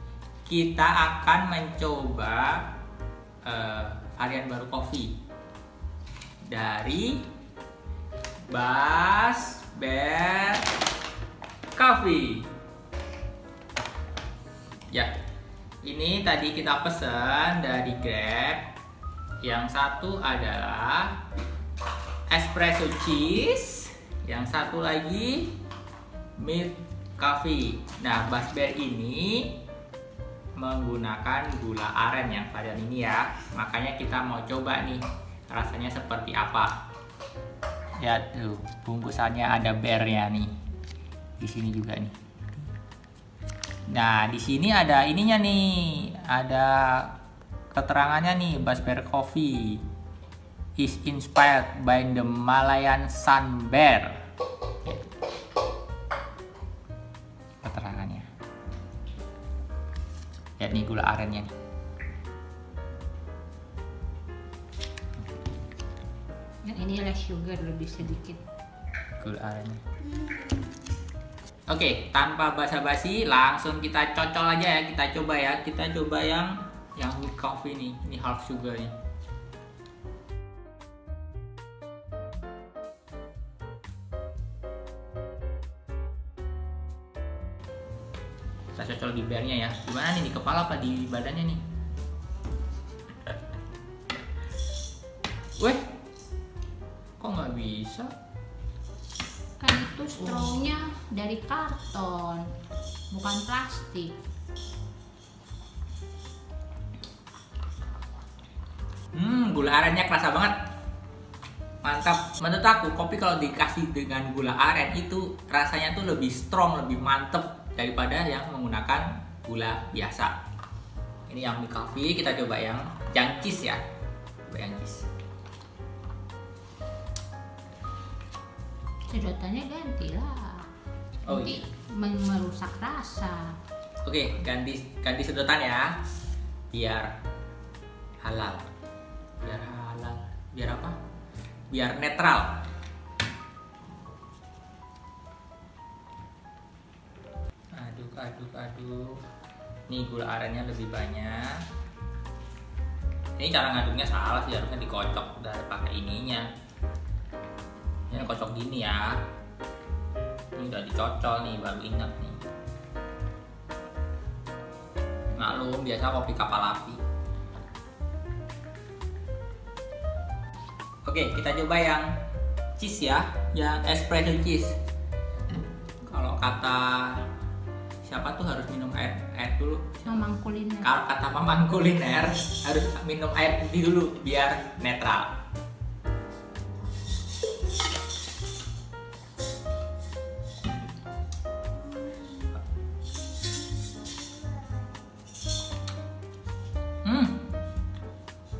kita akan mencoba uh, varian baru kopi dari Bas Bear Coffee. Ya, ini tadi kita pesan dari Grab. Yang satu adalah espresso cheese, yang satu lagi milk coffee. Nah, Bas Bear ini menggunakan gula aren yang varian ini ya. Makanya kita mau coba nih rasanya seperti apa. Ya tuh, bungkusannya ada bearnya nih. Di sini juga nih. Nah, di sini ada ininya nih. Ada keterangannya nih, Bas Bear Coffee is inspired by the Malayan Sun Bear. Lihat nih gula arennya nih. Yang ini less sugar lebih sedikit. Gula arennya. Oke, tanpa basa-basi langsung kita cocol aja ya, kita coba ya. Kita coba yang yang coffee nih, ini half sugar nih. Kita cocol di bearnya ya. Gimana nih di kepala apa di badannya nih? Weh, kok nggak bisa? Kan itu strawnya dari karton, bukan plastik. Hmm, gula arennya kerasa banget. Mantap. Menurut aku, kopi kalau dikasih dengan gula aren itu rasanya tuh lebih strong, lebih mantep daripada yang menggunakan gula biasa. Ini yang di coffee, kita coba yang yang cheese ya. Coba yang cheese. Sedotannya ganti lah. Oh, Nanti iya. merusak rasa. Oke, ganti ganti sedotan ya. Biar halal. Biar halal. Biar apa? Biar netral. Aduk, aduk, aduk. Nih gula arennya lebih banyak. Ini cara ngaduknya salah sih, harusnya dikocok dari pakai ininya. Ini kocok gini ya. Ini udah dicocol nih, baru ingat nih. Maklum, biasa kopi kapal api. Oke, kita coba yang cheese ya, yang espresso cheese. Kalau kata siapa tuh harus minum air air dulu. Memang kuliner. Kalau kata paman kuliner harus minum air putih dulu biar netral. Hmm.